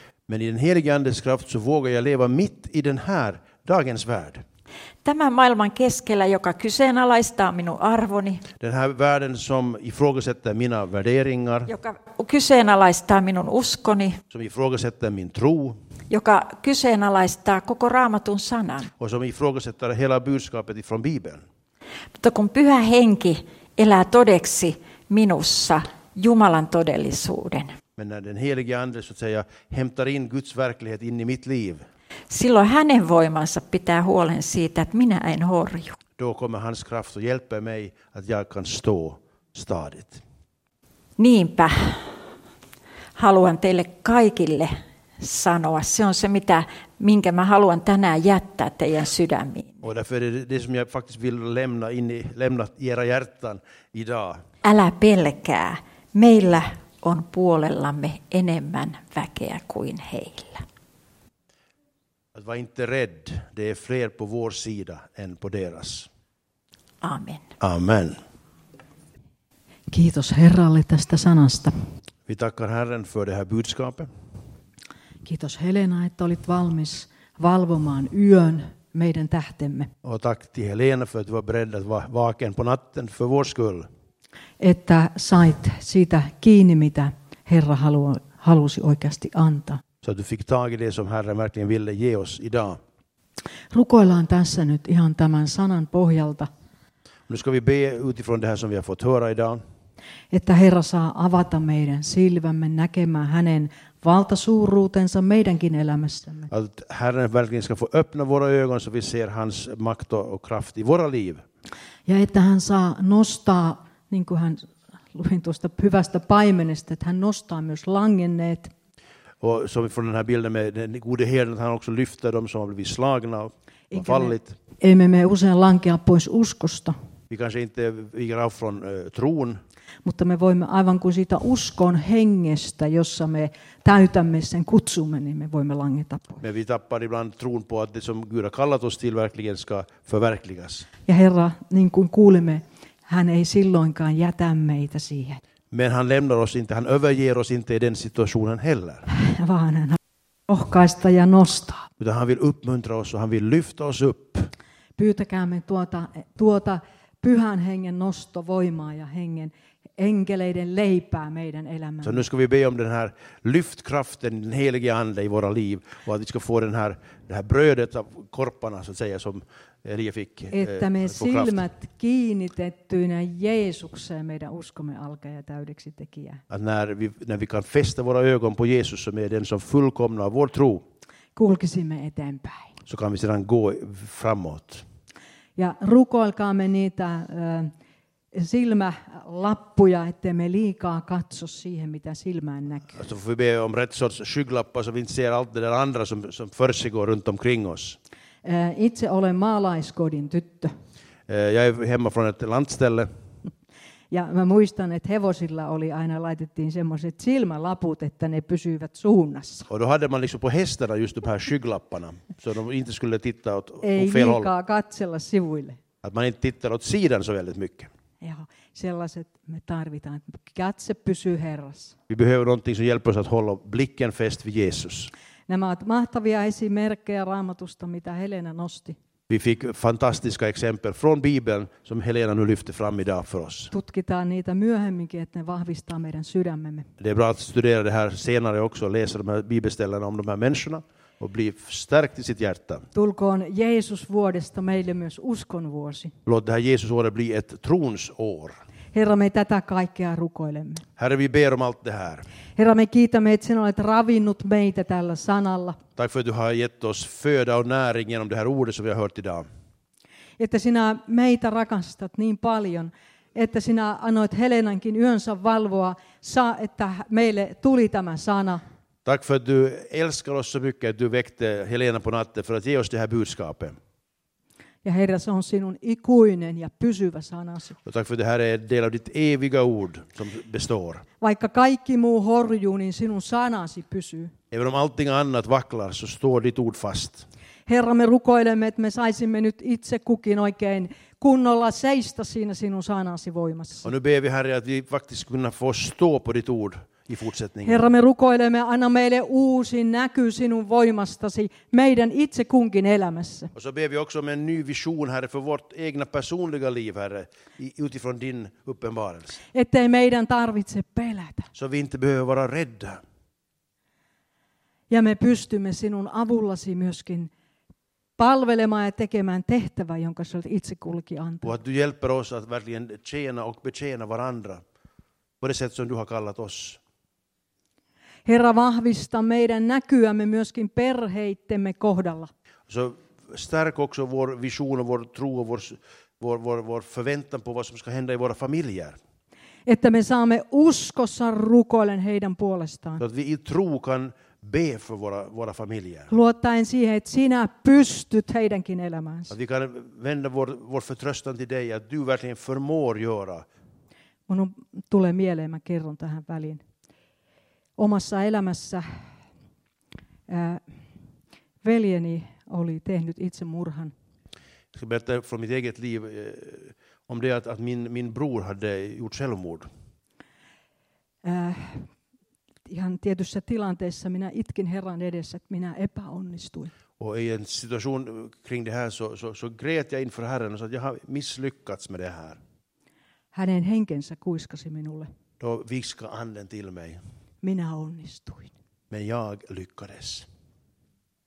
Men i den helige Andes kraft så vågar jag leva mitt i den här dagens värld. Tämän maailman keskellä, joka kyseenalaistaa minun arvoni, Den här världen som ifrågasätter mina värderingar, joka kyseenalaistaa minun uskoni, som ifrågasätter min tro, joka kyseenalaistaa koko raamatun sanan. och som ifrågasätter hela budskapet ifrån Bibeln. Mutta kun pyhä henki elää todeksi minussa Jumalan todellisuuden, Men när den helige Ande så att säga hämtar in Guds verklighet in i mitt liv, silloin hänen voimansa pitää huolen siitä, että minä en horju. då kommer hans kraft och hjälper mig att jag kan stå stadigt. Niinpä haluan teille kaikille sanoa. Se on se, mitä, minkä mä haluan tänään jättää teidän sydämiin. Och därför är det det som jag faktiskt vill lämna in i, lämna i era hjärtan idag. Älä pelkää, meillä on puolellamme enemmän väkeä kuin heillä. Att vara inte rädd, det är fler på vår sida än på deras. Amen. Amen. Kiitos Herralle tästä sanasta. Vi tackar Herren för det här budskapet. Kiitos Helena, että olit valmis valvomaan yön meidän tähtemme, Och tack till Helena för att du var beredd att vara vaken på natten för vår skull. että sait siitä kiinni, mitä Herra haluo- halusi oikeasti antaa. Så att du fick tag i det som Herren verkligen ville ge oss idag. Rukoillaan tässä nyt ihan tämän sanan pohjalta, Nu ska vi be utifrån det här som vi har fått höra idag. että Herra saa avata meidän silmämme näkemään hänen valtasuuruutensa meidänkin elämässämme. Att Herren verkligen ska få öppna våra ögon så vi ser hans makt och och kraft i våra liv. Ja että hän saa nostaa, niin kuin hän luin tuosta hyvästä paimenesta, että hän nostaa myös langenneet. Och som från den här bilden med den gode herden, att han också lyfter dem som har blivit slagna och har Inte fallit. Emme me usein lankea pois uskosta, Vi kanske inte viker av från eh, tron, mutta me voimme aivan kuin siitä uskon hengestä, jossa me täytämme sen kutsumme, niin me voimme langeta pois. men vi tappar ibland tron på att det som Gud har kallat oss till verkligen ska förverkligas. Ja Herra, niin kuin kuulimme, hän ei silloinkaan jätä meitä siihen, Men han lämnar oss inte, han överger oss inte i den situationen heller. vaan hän ohkaista ja nostaa. Utan han vill uppmuntra oss och han vill lyfta oss upp. Pyytäkäämme tuota, tuota pyhän hengen nostovoimaa ja hengen enkeleiden leipää meidän Så elämään. nu ska vi be om den här lyftkraften, den helige Ande i våra liv och att vi ska få den här, det här brödet av korparna så att säga som Elia fick. eh, Että me att få kraft. silmät kiinnitettyinä Jeesukseen meidän uskomme alkaa ja täydeksi tekijää. Att när vi, när vi kan fästa våra ögon på Jesus som är den som fullkomnar vår tro Kulkisimme eteenpäin. så kan vi sedan gå framåt. Ja rukoilkaamme niitä ö, silmälappuja, ettei me liikaa katso siihen, mitä silmään näkyy. Så Alltså, får vi be om rätt sorts skygglappar så vi inte ser allt det där andra som, som försiggår runt omkring oss. Ö, Eh, Itse olen maalaiskodin tyttö. Eh, Jag är hemma från ett landställe Ja mä muistan, että hevosilla oli aina laitettiin semmoiset silmälaput, että ne pysyivät suunnassa. och då hade man liksom på hästarna just de här skygglapparna så de inte skulle titta åt, åt Ei fel håll. liikaa katsella sivuille. Att man inte tittar åt sidan så väldigt mycket. Joo, sellaiset me tarvitaan. Katse pysyy Herrassa. Vi behöver någonting som hjälper oss att hålla blicken fäst vid Jesus. Nämä ovat mahtavia esimerkkejä raamatusta, mitä Helena nosti. Vi fick fantastiska exempel från Bibeln som Helena nu lyfter fram idag för oss. Tutkitaan niitä myöhemminkin, että ne vahvistaa meidän sydämemme. Det är bra att studera det här senare också, läsa de här bibelställena om de här människorna och bli stärkt i sitt hjärta. Tulkoon Jeesus vuodesta meille myös uskon vuosi. Låt det här Jesusåret bli ett trons år. Herra, me tätä kaikkea rukoilemme. Herre, vi ber om allt det här. Herra, me kiitämme, että sinä olet ravinnut meitä tällä sanalla. Tack för att du har gett oss föda och näring genom det här ordet som vi har hört idag. Että sinä meitä rakastat niin paljon, että sinä annoit Helenankin yönsä valvoa, saa, että meille tuli tämä sana. Tack för att du älskar oss så mycket att du väckte Helena på natten för att ge oss det här budskapet. Ja Herra, se on sinun ikuinen ja pysyvä sanasi. Och tack för att det här är en del av ditt eviga ord som består. Vaikka kaikki muu horjuu, niin sinun sanasi pysyy. Även om allting annat vacklar så står ditt ord fast. Herra, me rukoilemme, että me saisimme nyt itse kukin oikein kunnolla seistä siinä sinun sanasi voimassa. Och nu ber vi Herre att vi faktiskt kunna få stå på ditt ord i fortsättningen. Herra, me rukoilemme, anna meille uusi näky sinun voimastasi meidän itse kunkin elämässä. Och så ber vi också om en ny vision Herre för vårt egna personliga liv Herre i- utifrån din uppenbarelse. Ettei meidän tarvitse pelätä. Så vi inte behöver vara rädda. Ja me pystymme sinun avullasi myöskin palvelemaan ja tekemään tehtävää, jonka sinä olet itse kulki antanut. Och att du hjälper oss att verkligen tjäna och betjäna varandra på det sätt som du har kallat oss. Herra, vahvista meidän näkyämme myöskin perheittemme kohdalla. Så stärk också vår vision och vår tro och vår, vår, vår, vår förväntan på vad som ska hända i våra familjer. Että me saamme uskossa rukoilen heidän puolestaan. Så att vi i tro kan be för våra, våra familjer. Luottaen siihen, että sinä pystyt heidänkin Att elämäänsä. vi kan vända vår, vår förtröstan till dig, att du verkligen förmår göra. Mun on- tulee mieleen, mä kerron tähän väliin. Omassa elämässä ää, veljeni oli tehnyt itsemurhan. Jag ska berätta från mitt eget liv eh, om det att, att min, min bror hade gjort självmord. Ää, ihan tietyssä tilanteessa minä itkin Herran edessä, että minä epäonnistuin. Och i en situation kring det här så, så, så grät jag inför Herren och sa att jag har misslyckats med det här. Hänen henkensä kuiskasi minulle. Då viskade anden till mig, Minä onnistuin. men jag lyckades.